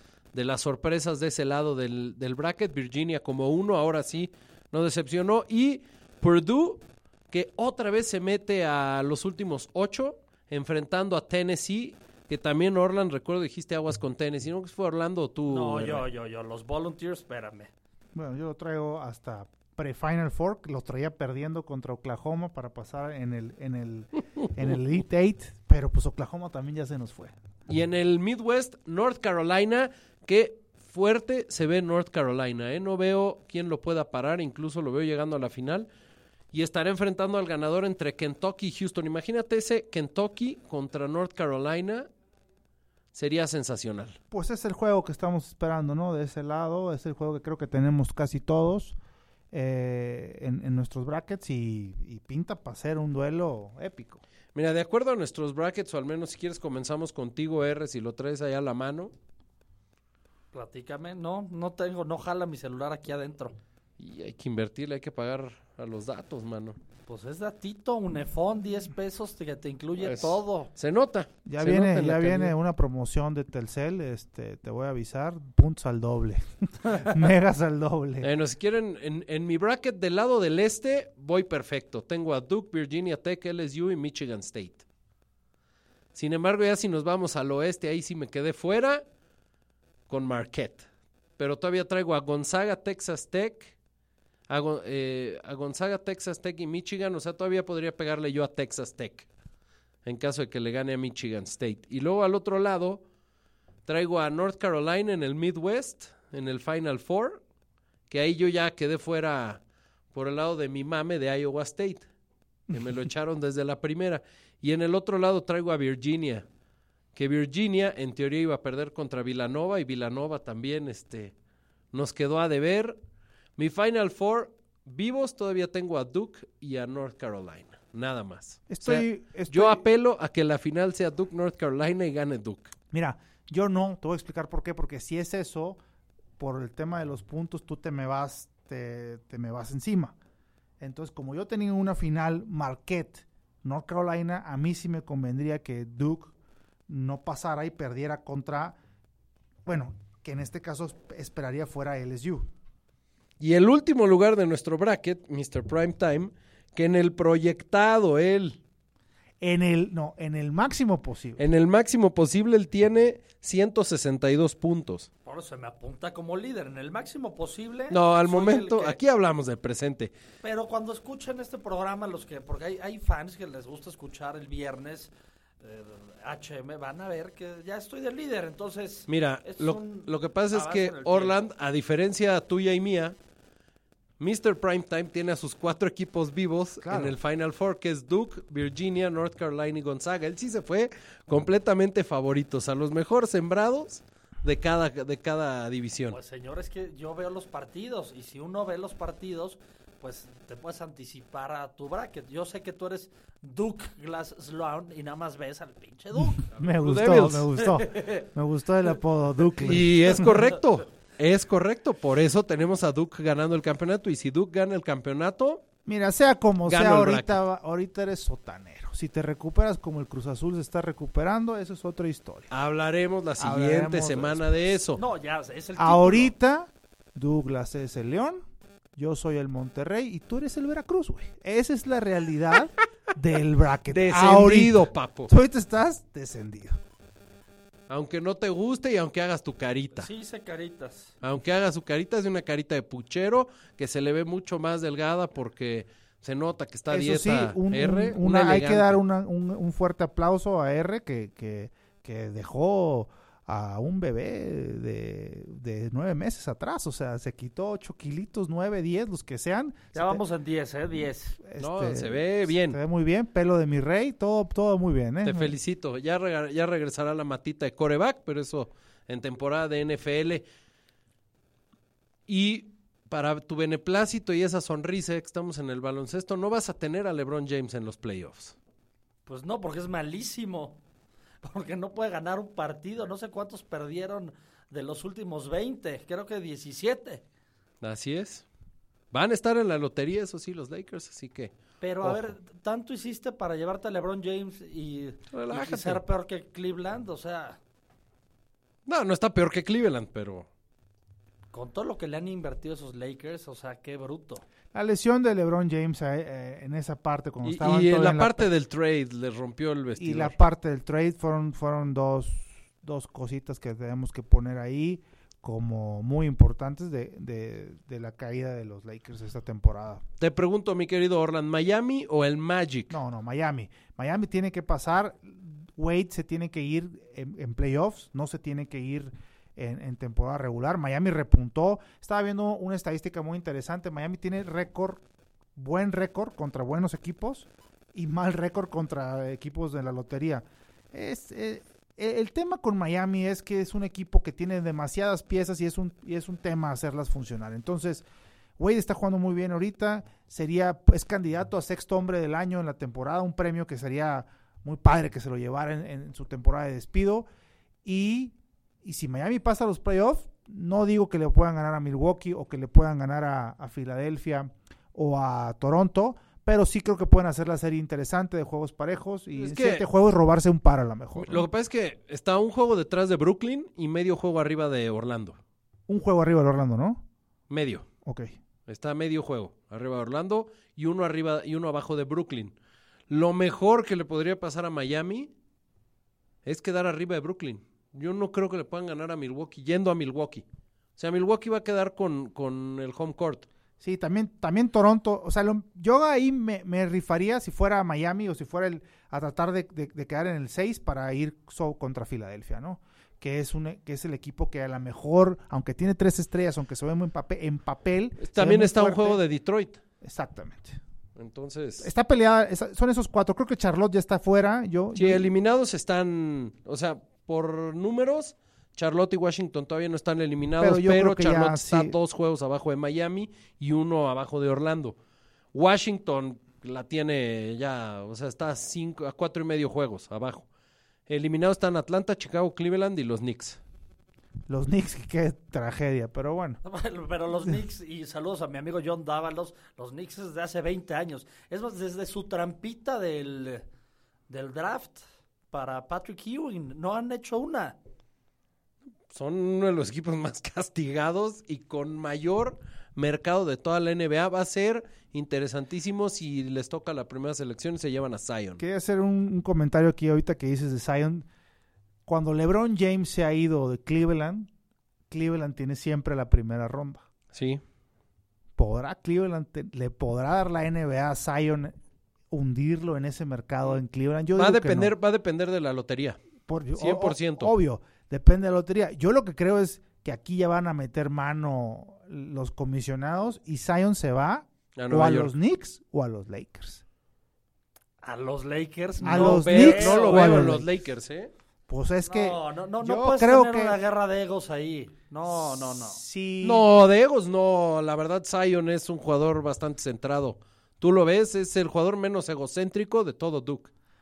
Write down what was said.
de las sorpresas de ese lado del, del bracket. Virginia como uno, ahora sí, no decepcionó. Y Purdue, que otra vez se mete a los últimos ocho, enfrentando a Tennessee, que también Orland, recuerdo dijiste aguas con Tennessee, ¿no? ¿Fue Orlando o tú? No, yo, yo, yo. Los Volunteers, espérame. Bueno, yo lo traigo hasta pre-Final Four, los traía perdiendo contra Oklahoma para pasar en el, en el, en el Elite Eight, pero pues Oklahoma también ya se nos fue. Y en el Midwest, North Carolina, que fuerte se ve North Carolina, ¿eh? No veo quién lo pueda parar, incluso lo veo llegando a la final. Y estará enfrentando al ganador entre Kentucky y Houston. Imagínate ese Kentucky contra North Carolina. Sería sensacional. Pues es el juego que estamos esperando, ¿no? De ese lado, es el juego que creo que tenemos casi todos eh, en, nuestros brackets y, y pinta para ser un duelo épico. Mira, de acuerdo a nuestros brackets, o al menos si quieres comenzamos contigo, R, si lo traes allá a la mano. Platícame. No, no tengo, no jala mi celular aquí adentro. Y hay que invertirle, hay que pagar a los datos, mano. Pues es datito, un iPhone, 10 pesos que te incluye Pues, todo. Se nota. Ya se viene, ya viene calidad. una promoción de Telcel, este, te voy a avisar, puntos al doble, megas al doble. Bueno, si quieren, en, en mi bracket del lado del este, voy perfecto. Tengo a Duke, Virginia Tech, LSU y Michigan State. Sin embargo, ya si nos vamos al oeste, ahí sí me quedé fuera con Marquette. Pero todavía traigo a Gonzaga, Texas Tech, a, eh, a Gonzaga, Texas Tech y Michigan. O sea, todavía podría pegarle yo a Texas Tech en caso de que le gane a Michigan State. Y luego al otro lado, traigo a North Carolina en el Midwest, en el Final Four que ahí yo ya quedé fuera por el lado de mi mame de Iowa State, que me lo echaron desde la primera. Y en el otro lado traigo a Virginia, que Virginia en teoría iba a perder contra Villanova y Villanova también este, nos quedó a deber. Mi Final Four vivos todavía tengo a Duke y a North Carolina, nada más. O sea, Estoy, estoy- yo apelo a que la final sea Duke North Carolina y gane Duke. Mira, yo no, te voy a explicar por qué, porque si es eso, por el tema de los puntos, tú te me vas, te, te me vas encima. Entonces, como yo tenía una final Marquette, North Carolina, a mí sí me convendría que Duke no pasara y perdiera contra, bueno, que en este caso esperaría fuera LSU. Y el último lugar de nuestro bracket, Mr. Primetime, que en el proyectado él, En el, no, en el máximo posible. en el máximo posible, él tiene 162 puntos. Por eso me apunta como líder en el máximo posible. No, al momento, que- aquí hablamos del presente. Pero cuando escuchen este programa, los que, porque hay, hay fans que les gusta escuchar el viernes eh, HM, van a ver que ya estoy de líder, entonces... Mira, lo, lo que pasa es que. Orland, a diferencia tuya y mía, Mr. Primetime tiene a sus cuatro equipos vivos Claro. en el Final Four, que es Duke, Virginia, North Carolina y Gonzaga. Él sí se fue completamente favoritos, a los mejor sembrados de cada, de cada división. Pues señor, es que yo veo los partidos y si uno ve los partidos, pues te puedes anticipar a tu bracket. Yo sé que tú eres Duke Glass Sloan y nada más ves al pinche Duke. Me gustó, me gustó. Me gustó el apodo Duke. Y es correcto, es correcto. Por eso tenemos a Duke ganando el campeonato. Y si Duke gana el campeonato, Mira, sea como sea, ahorita, ahorita eres sotanero. Si te recuperas como el Cruz Azul se está recuperando, eso es otra historia. hablaremos la siguiente Hablaremos semana de eso. No, ya es el título. Ahorita, Douglas es el León, yo soy el Monterrey y tú eres el Veracruz, güey. Esa es la realidad del bracket. Descendido, Ahorita. papo. Tú ahorita estás descendido. Aunque no te guste y aunque hagas tu carita. Sí, hice caritas. Aunque hagas su carita, es de una carita de puchero que se le ve mucho más delgada porque se nota que está Eso sí, dieta un- R. un- una una- hay que dar una- un, un fuerte aplauso a R que, que, que dejó a un bebé de, de nueve meses atrás. O sea, se quitó ocho kilitos, nueve, diez, los que sean. Ya Se vamos en 10, ¿eh? 10. te- No, este, se ve bien. Se ve muy bien. Pelo de mi rey, todo, todo muy bien. ¿eh? Te felicito. Ya, ya regresará la matita de coreback, pero eso en temporada de NFL. Y para tu beneplácito y esa sonrisa que estamos en el baloncesto, no vas a tener a LeBron James en los playoffs. Pues no, porque es malísimo. porque no puede ganar un partido. No sé cuántos perdieron de los últimos 20, creo que 17. Así es. Van a estar en la lotería, eso sí, los Lakers, así que. Pero Ojo. a ver, tanto hiciste para llevarte a LeBron James y, y ser peor que Cleveland, o sea, No, no está peor que Cleveland, pero. con todo lo que le han invertido esos Lakers, o sea, qué bruto. La lesión de LeBron James eh, eh, en esa parte, cuando Y, estaban y en todavía la parte del trade les rompió el y vestidor. la parte del trade fueron, fueron dos, dos cositas que tenemos que poner ahí como muy importantes de, de, de la caída de los Lakers esta temporada. Te pregunto, mi querido Orland, ¿Miami o el Magic? No, no, Miami. Miami tiene que pasar. Wade se tiene que ir en, en playoffs, no se tiene que ir en, temporada regular. Miami repuntó. Estaba viendo una estadística muy interesante. Miami tiene récord, buen récord contra buenos equipos y mal récord contra equipos de la lotería. Es, eh, el tema con Miami es que es un equipo que tiene demasiadas piezas y es un, y es un tema hacerlas funcionar. Entonces, Wade está jugando muy bien ahorita. Sería, es candidato a sexto hombre del año en la temporada, un premio que sería muy padre que se lo llevara en, en su temporada de despido. Y, y si Miami pasa a los playoffs, no digo que le puedan ganar a Milwaukee o que le puedan ganar a, a Filadelfia o a Toronto, pero sí creo que pueden hacer la serie interesante de juegos parejos y Es en que- siete juegos robarse un par a lo mejor. Lo que pasa es que está un juego detrás de Brooklyn y medio juego arriba de Orlando. Un juego arriba de Orlando, ¿no? Medio. Ok. Está medio juego arriba de Orlando y uno arriba y uno abajo de Brooklyn. Lo mejor que le podría pasar a Miami es quedar arriba de Brooklyn. Yo no creo que le puedan ganar a Milwaukee yendo a Milwaukee. O sea, Milwaukee va a quedar con, con el home court. Sí, también, también Toronto. O sea, lo- yo ahí me, me rifaría si fuera Miami o si fuera el, a tratar de, de- de quedar en el 6 para ir so- contra Filadelfia, ¿no? Que es, un, que es el equipo que a lo mejor, aunque tiene tres estrellas, aunque se ve muy en papel, en También está un juego de Detroit. Exactamente. Entonces, Está peleada, son esos cuatro. Creo que Charlotte ya está fuera. Yo, sí, yo- eliminados están, o sea, por números, Charlotte y Washington todavía no están eliminados, Pero que ya Charlotte está sí. dos juegos abajo de Miami y uno abajo de Orlando. Washington la tiene ya, o sea, está a cinco, a cuatro y medio juegos abajo. Eliminados están Atlanta, Chicago, Cleveland y los Knicks. los Knicks, qué tragedia. Pero bueno. Pero los Knicks, y saludos a mi amigo John Dávalos, los Knicks desde hace 20 años. Es más, desde su trampita del, del draft para Patrick Ewing, no han hecho una. Son uno de los equipos más castigados y con mayor mercado de toda la NBA. Va a ser interesantísimo si les toca la primera selección y se llevan a Zion. Quería hacer un, un comentario aquí ahorita que dices de Zion. Cuando LeBron James se ha ido de Cleveland, Cleveland tiene siempre la primera ronda. Sí. ¿Podrá Cleveland, te- le podrá dar la NBA a Zion hundirlo en ese mercado en Cleveland? Yo Va a no. depender, va a depender de la lotería. Por- o- o- 100%. obvio, depende de la lotería. Yo lo que creo es que aquí ya van a meter mano los comisionados y Zion se va A o a York. los Knicks o a los Lakers. A los Lakers. A no los veo. Knicks No lo o a veo los Lakers, ¿eh? Pues es que No, no, no, no yo puedes creo tener que una guerra de egos ahí. No, no, no. Sí. No, de egos no. La verdad, Zion es un jugador bastante centrado. Tú lo ves, es el jugador menos egocéntrico de todo Duke.